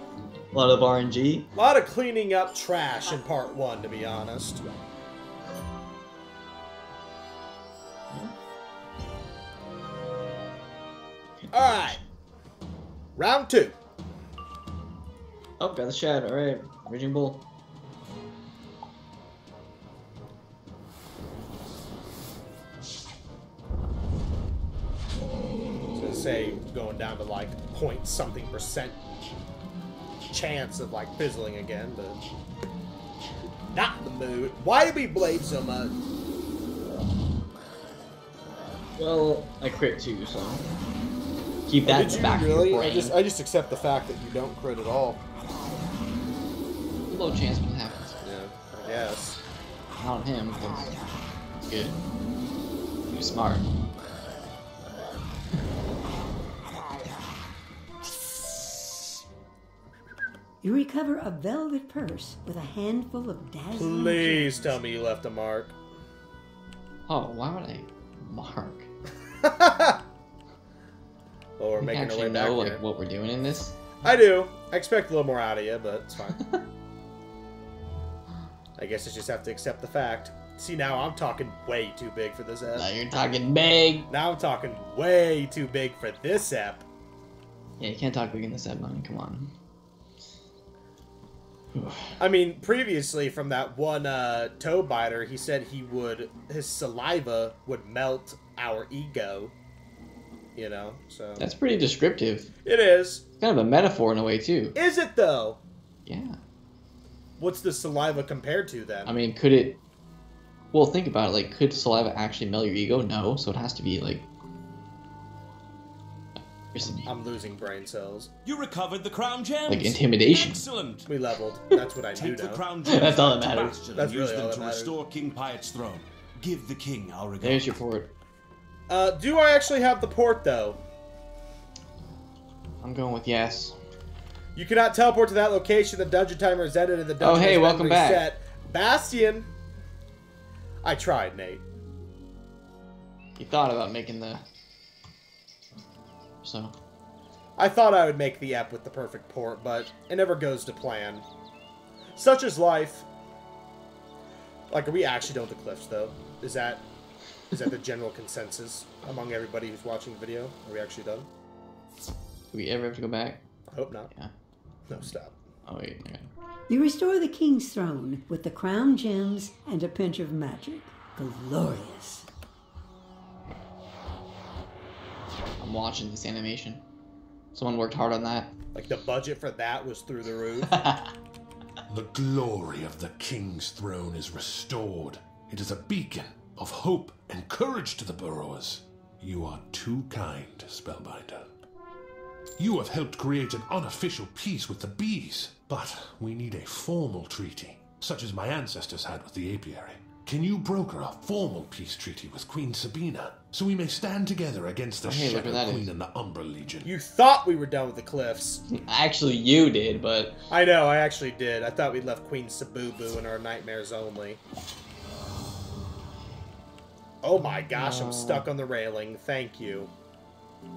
a lot of RNG. A lot of cleaning up trash in part one, to be honest. Alright. Round two. Oh, got the shad. Alright, Raging Bull. Say going down to like point something percent chance of like fizzling again, but not the mood. Why do we blade so much? Well, I crit too, so keep oh, that in Did you back really? I just I just accept the fact that you don't crit at all. Low chance, but it happens. Yeah, I guess. Not on him, it's good. He was smart. You recover a velvet purse with a handful of dazzling Please gems. tell me you left a mark. Oh, why would I mark? Well, we're You making our actually way back know here. like what we're doing in this. I do. I expect a little more out of you, but it's fine. I guess I just have to accept the fact. See, now I'm talking way too big for this app. Now app. you're talking big. Now I'm talking way too big for this app. Yeah, you can't talk big in this app, man. Come on. I mean, previously from that one uh, toe biter, he said he would his saliva would melt our ego. You know, so That's pretty descriptive. it is. It's kind of a metaphor in a way too. Is it though? Yeah. What's the saliva compared to then? I mean, could it? Well, think about it. Like, could saliva actually melt your ego? No. So it has to be like. I'm losing brain cells. You recovered the crown gems. Like intimidation. Excellent. We leveled. That's what I do Take the crown gems That's all that matters. Bastion That's and use really all them that to matters. restore King Pyat's throne. Give the king our regard. There's your port. Uh, do I actually have the port though? I'm going with yes. You cannot teleport to that location. The dungeon timer is ended and the dungeon Oh, hey, has been welcome back. reset. Bastion. I tried, Nate. You thought about making the. So. I thought I would make the app with the perfect port, but it never goes to plan. Such is life. Like, are we actually done with the cliffs, though? Is that Is that the general consensus among everybody who's watching the video? Are we actually done? Do we ever have to go back? I hope not. Yeah. No, stop. Oh wait. Okay. You restore the king's throne with the crown gems and a pinch of magic. Glorious. I'm watching this animation. Someone worked hard on that. Like the budget for that was through the roof. The glory of the king's throne is restored. It is a beacon of hope and courage to the burrowers. You are too kind, Spellbinder. You have helped create an unofficial peace with the bees, but we need a formal treaty, such as my ancestors had with the apiary. Can you broker a formal peace treaty with Queen Sabina, so we may stand together against the hey, Shadow that Queen is. and the Umbra Legion? you thought we were done with the cliffs. Actually, you did, but I know, I actually did. I thought we left Queen Sabubu in our nightmares only. Oh my gosh, I'm stuck on the railing. Thank you.